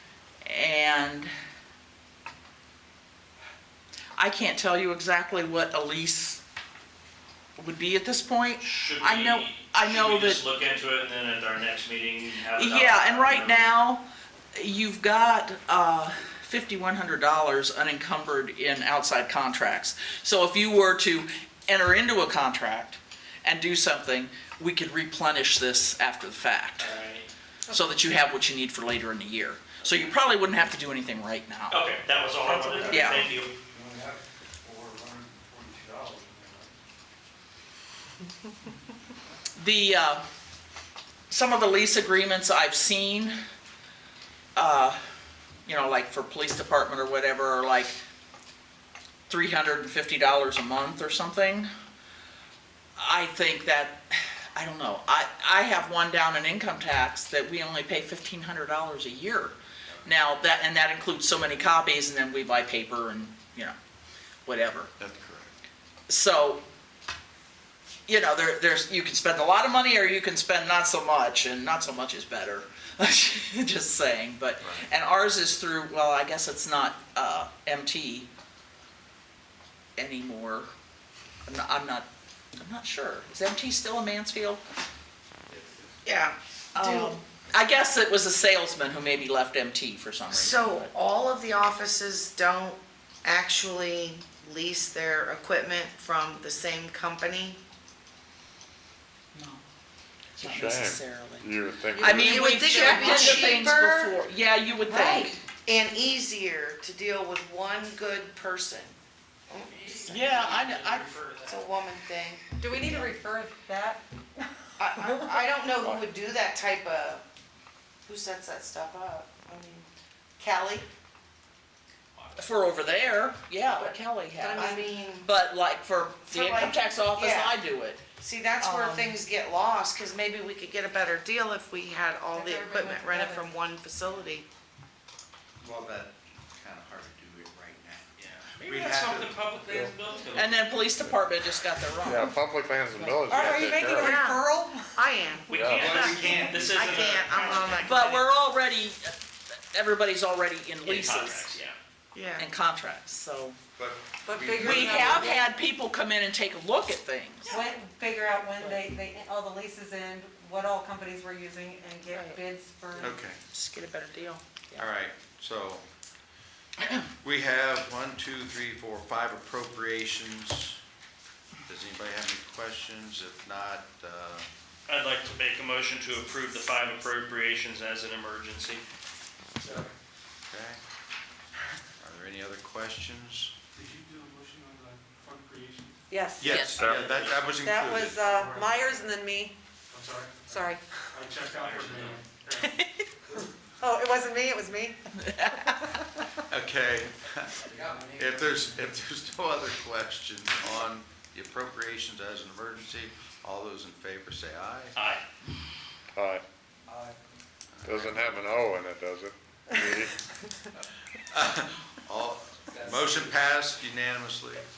And I can't tell you exactly what a lease would be at this point. Should I know- we- I know Should we just that- look into it and then at our next meeting have it? up? Yeah, and right Um, now, you've got uh, $5,100 unencumbered in outside contracts. So if you were to enter into a contract and do something, we could replenish this after the fact, all right. so that you have what you need for later in the year. So you probably wouldn't have to do anything right now. Okay, that was all I wanted to do. Yeah. Thank you. You only have four hundred and forty-two dollars in there, right? The, uh, some of the lease agreements I've seen, uh, you know, like for police department or whatever, are like three hundred and fifty dollars a month or something. I think that, I don't know, I, I have one down in income tax that we only pay fifteen hundred dollars a year. Now, that, and that includes so many copies, and then we buy paper and, you know, whatever. That's correct. So, you know, there, there's, you can spend a lot of money or you can spend not so much, and not so much is better. Just saying, but, Right. and ours is through, well, I guess it's not, uh, MT anymore. I'm not, I'm not, I'm not sure. Is MT still in Mansfield? Yeah. Um, Do- I guess it was a salesman who maybe left MT for some reason. So but- all of the offices don't actually lease their equipment from the same company? No, a not shame. necessarily. You would think. I mean, You would we've think it checked would be into things cheaper. before. Yeah, you would think. And easier to deal with one good person. Yeah, I know, I, It's a woman thing. Do we need to refer that? I, I, I don't know who would do that type of, who sets that stuff up? I mean, Callie? for over there, yeah, but Kelly I has. mean, But like for the For income like- tax office, yeah. I do it. see, that's where Um, things get lost, cause maybe we could get a better deal if we had all If the everybody went equipment rented together. from one facility. Well, that's kind of hard to do it right now. Yeah. We'd Maybe that's have to- something public they built. to. And then police department just got their Yeah, own. public lands and villages. Are are you making a Yeah. referral? I am. We Yeah. Well, can't, we can't. this isn't a. I can't, I'm on that. But committee. we're already, everybody's already in In contracts, leases yeah. Yeah. and contracts, so. But But We- figure We out- have had people come in and take a look at things. When, figure out when they, they, all the leases end, what all companies were using and Right. get bids for. Okay, Just get a better deal. all right, so we have one, two, three, four, five appropriations. Does anybody have any questions? If not, uh, I'd like to make a motion to approve the five appropriations as an emergency. okay. Are there any other questions? Did you do a motion on the fund creation? Yes. Yes. Yeah, That, that was That was included. uh, Myers and then me, I'm sorry, sorry. I checked out for a minute. Oh, it wasn't me, it was me? Okay. If there's, if there's no other questions on the appropriations as an emergency, all those in favor say aye. Aye. Aye. Aye. Doesn't have an O in it, does it? Me? All, motion passed unanimously.